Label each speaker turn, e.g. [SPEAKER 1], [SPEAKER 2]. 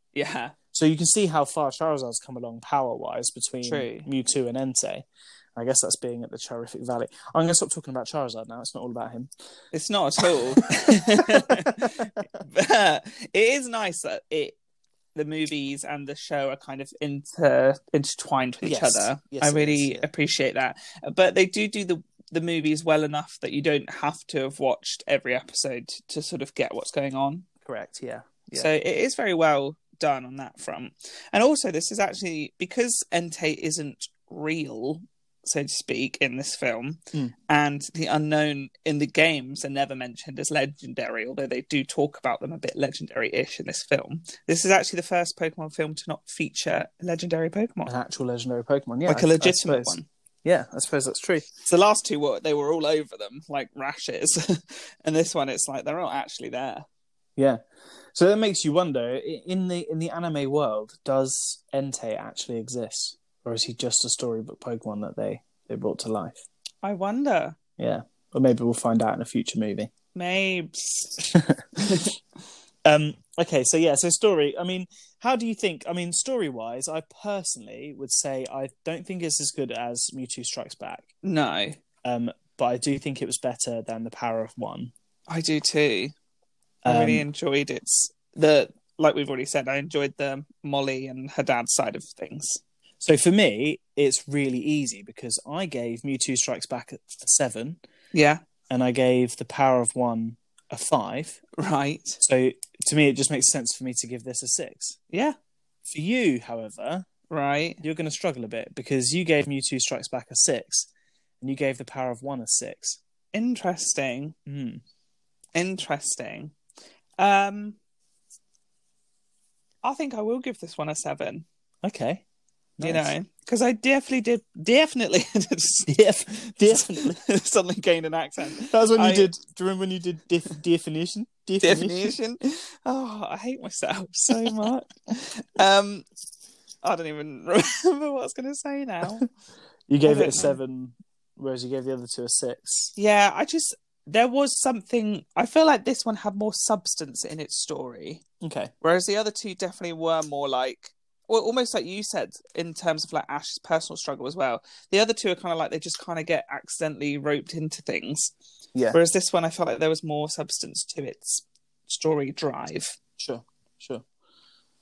[SPEAKER 1] Yeah,
[SPEAKER 2] So you can see how far Charizard's come along power wise between
[SPEAKER 1] True.
[SPEAKER 2] Mewtwo and Entei. I guess that's being at the Charific Valley. I'm going to stop talking about Charizard now. It's not all about him.
[SPEAKER 1] it's not at all. but it is nice that it, the movies and the show are kind of inter intertwined with each
[SPEAKER 2] Yes.
[SPEAKER 1] other.
[SPEAKER 2] Yes,
[SPEAKER 1] I
[SPEAKER 2] it
[SPEAKER 1] really
[SPEAKER 2] is, yeah.
[SPEAKER 1] appreciate that. But they do do the the movies well enough that you don't have to have watched every episode to sort of get what's going on.
[SPEAKER 2] Correct. Yeah. Yeah.
[SPEAKER 1] So it is very well done on that front. And also, this is actually because Entei isn't real, so to speak, in this film,
[SPEAKER 2] Mm.
[SPEAKER 1] and the unknown in the games are never mentioned as legendary, although they do talk about them a bit legendary ish in this film. This is actually the first Pokemon film to not feature a legendary
[SPEAKER 2] An
[SPEAKER 1] Pokemon,
[SPEAKER 2] actual legendary Pokemon. Uh, Yeah.
[SPEAKER 1] like
[SPEAKER 2] I-
[SPEAKER 1] a
[SPEAKER 2] I
[SPEAKER 1] legitimate
[SPEAKER 2] suppose.
[SPEAKER 1] one.
[SPEAKER 2] Yeah, I suppose that's true.
[SPEAKER 1] So the last two were they were all over them like rashes, and this one it's like they're not actually there.
[SPEAKER 2] Yeah. So that makes you wonder i- in the in the anime world, does Entei actually exist, or is he just a storybook Pokemon that they they brought to life?
[SPEAKER 1] I wonder.
[SPEAKER 2] Yeah, or maybe we'll find out in a future movie.
[SPEAKER 1] Mabes.
[SPEAKER 2] um. Okay. So yeah. So story. I mean, how do you think? I mean, story wise, I personally would say I don't think it's as good as Mewtwo Strikes Back.
[SPEAKER 1] No,
[SPEAKER 2] Um. But I do think it was better than The Power of One.
[SPEAKER 1] I do too. I
[SPEAKER 2] Um,
[SPEAKER 1] really enjoyed it. The like we've already said, I enjoyed the Molly and her dad side of things.
[SPEAKER 2] So for me, it's really easy because I gave Mewtwo Strikes Back a seven,
[SPEAKER 1] Yeah,
[SPEAKER 2] and I gave The Power of One a five.
[SPEAKER 1] right.
[SPEAKER 2] So to me, it just makes sense for me to give this a six.
[SPEAKER 1] Yeah,
[SPEAKER 2] For you, however,
[SPEAKER 1] right.
[SPEAKER 2] you're going to struggle a bit because you gave Mewtwo Strikes Back a six, and you gave The Power of One a six.
[SPEAKER 1] Interesting.
[SPEAKER 2] Mm.
[SPEAKER 1] Interesting. Um, I think I will give this one a seven.
[SPEAKER 2] Okay.
[SPEAKER 1] You
[SPEAKER 2] Nice.
[SPEAKER 1] know, because I definitely did, definitely,
[SPEAKER 2] Def- definitely.
[SPEAKER 1] suddenly gained an accent.
[SPEAKER 2] That was when you
[SPEAKER 1] I-
[SPEAKER 2] did. Do you remember when you did def- definition?
[SPEAKER 1] definition. Oh, I hate myself so much. um, I don't even remember what I was going to say now.
[SPEAKER 2] You gave
[SPEAKER 1] I
[SPEAKER 2] it a
[SPEAKER 1] don't know.
[SPEAKER 2] seven, whereas you gave the other two a six.
[SPEAKER 1] Yeah, I just there was something. I feel like this one had more substance in its story,
[SPEAKER 2] Okay.
[SPEAKER 1] whereas the other two definitely were more like, well, almost like you said in terms of like Ash's personal struggle as well. The other two are kind of like they just kind of get accidentally roped into things,
[SPEAKER 2] Yeah.
[SPEAKER 1] whereas this one I felt like there was more substance to its story drive.
[SPEAKER 2] Sure, sure.